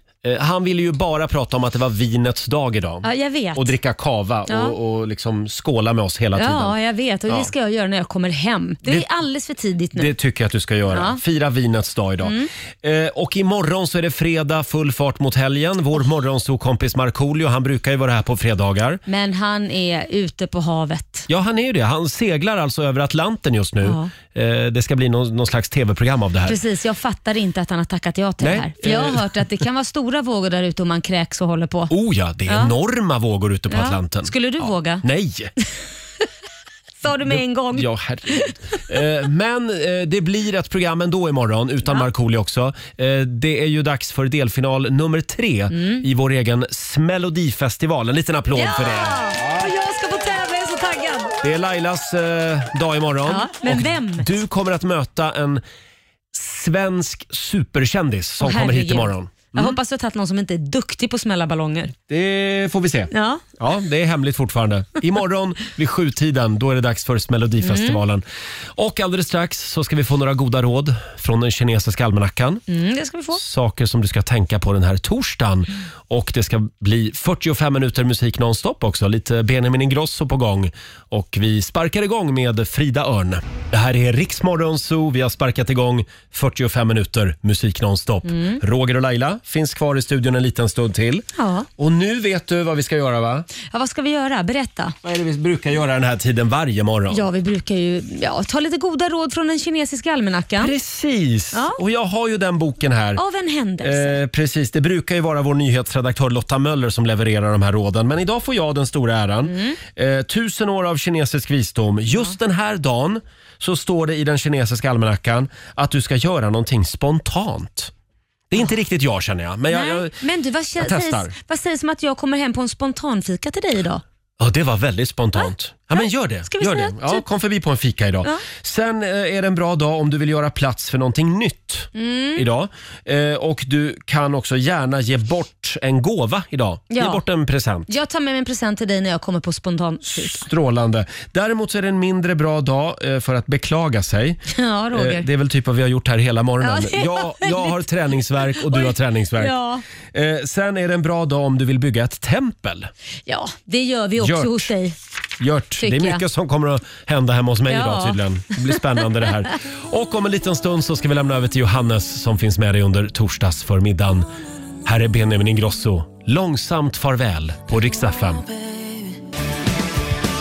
Eh, Han ville ju bara prata om att det var vinets dag idag. Ja, jag vet. Och dricka kava Ja. och, och liksom skåla med oss hela tiden. Ja, jag vet. Och Ja. det ska jag göra när jag kommer hem. Det, Det- är alldeles för tidigt nu. Det tycker jag att du ska göra. Ja. Fira vinets dag idag. Mm. Eh, och imorgon så är det fredag, full fart mot helgen. Vår morgonsokompis Markoolio, han brukar ju vara här på fredagar. Men han är ute på havet. Ja, han är ju det. Han seglar alltså över Atlanten just nu. Eh, det ska bli någon, någon slags tv-program av det här. Precis, jag fattar inte att han har tackat ja till Nej, det här. För jag har eh. hört att det kan vara stora vågor där ute om man kräks och håller på. Oh ja, det är Ja. enorma vågor ute på Ja. Atlanten. Skulle du våga? Nej! Sa du med en gång. Ja, herregud. Eh, Men eh, det blir ett program ändå imorgon utan Markoolio också. Eh, Det är ju dags för delfinal nummer tre Mm. i vår egen Smelodifestival. En liten applåd för det. Och jag ska få tävla, jag är så taggad. Det är Lailas eh, dag imorgon. Ja, men Och vem? Du kommer att möta en svensk superkändis som Åh, kommer hit herregud. imorgon. Jag hoppas du har tagit någon som inte är duktig på att smälla ballonger. Det får vi se. Ja. Ja, det är hemligt fortfarande. Imorgon vid sjutiden, då är det dags för Melodifestivalen. Och alldeles strax så ska vi få några goda råd från den kinesiska almanackan. Mm, det ska vi få. Saker som du ska tänka på den här torsdagen. Och det ska bli 45 minuter musik nonstop också. Lite Benjamin Ingrosso på gång. Och vi sparkar igång med Frida Örn. Det här är Riksmorgon Zoo. Vi har sparkat igång 45 minuter musik nonstop. Mm. Roger och Laila finns kvar i studion en liten stund till. Ja. Och nu vet du vad vi ska göra va? ja, vad ska vi göra? Berätta. Vad är det vi brukar göra den här tiden varje morgon? Ja, vi brukar ju ja, ta lite goda råd från den kinesiska almanackan. Precis. Ja. Och jag har ju den boken här. Av en händelse. Eh, precis, det brukar ju vara vår nyhetsredaktör Lotta Möller som levererar de här råden. Men idag får jag den stora äran. Eh, tusen år av kinesisk visdom. Just den här dagen så står det i den kinesiska almanackan att du ska göra någonting spontant. Det är inte riktigt jag känner jag. Men jag, Nej. jag men du, vad, kä- jag testar. sägs, vad sägs om att jag kommer hem på en spontanfika till dig idag? Ja, det var väldigt spontant. Ja, men gör det. vi gör säga typ- det. Ja, kom förbi på en fika idag. Ja. Sen eh, är det en bra dag om du vill göra plats för någonting nytt Mm. idag. Eh, och du kan också gärna ge bort en gåva idag. Ge Ja. bort en present. Jag tar med mig en present till dig när jag kommer på spontanfika. Strålande. Däremot så är det en mindre bra dag eh, för att beklaga sig. Ja, Roger. Eh, Det är väl typ vad vi har gjort här hela morgonen. Ja, det är jag, jag har träningsverk och du har träningsverk. Ja. Eh, sen är det en bra dag om du vill bygga ett tempel. ja, det gör vi också Gjort. hos dig. Gjort. Det är Tycker jag. mycket som kommer att hända hemma hos mig Ja. idag tydligen. Det blir spännande det här. Och om en liten stund så ska vi lämna över till Johannes som finns med dig under torsdagsförmiddagen. Här är Benjamin Ingrosso. Långsamt farväl på riksdag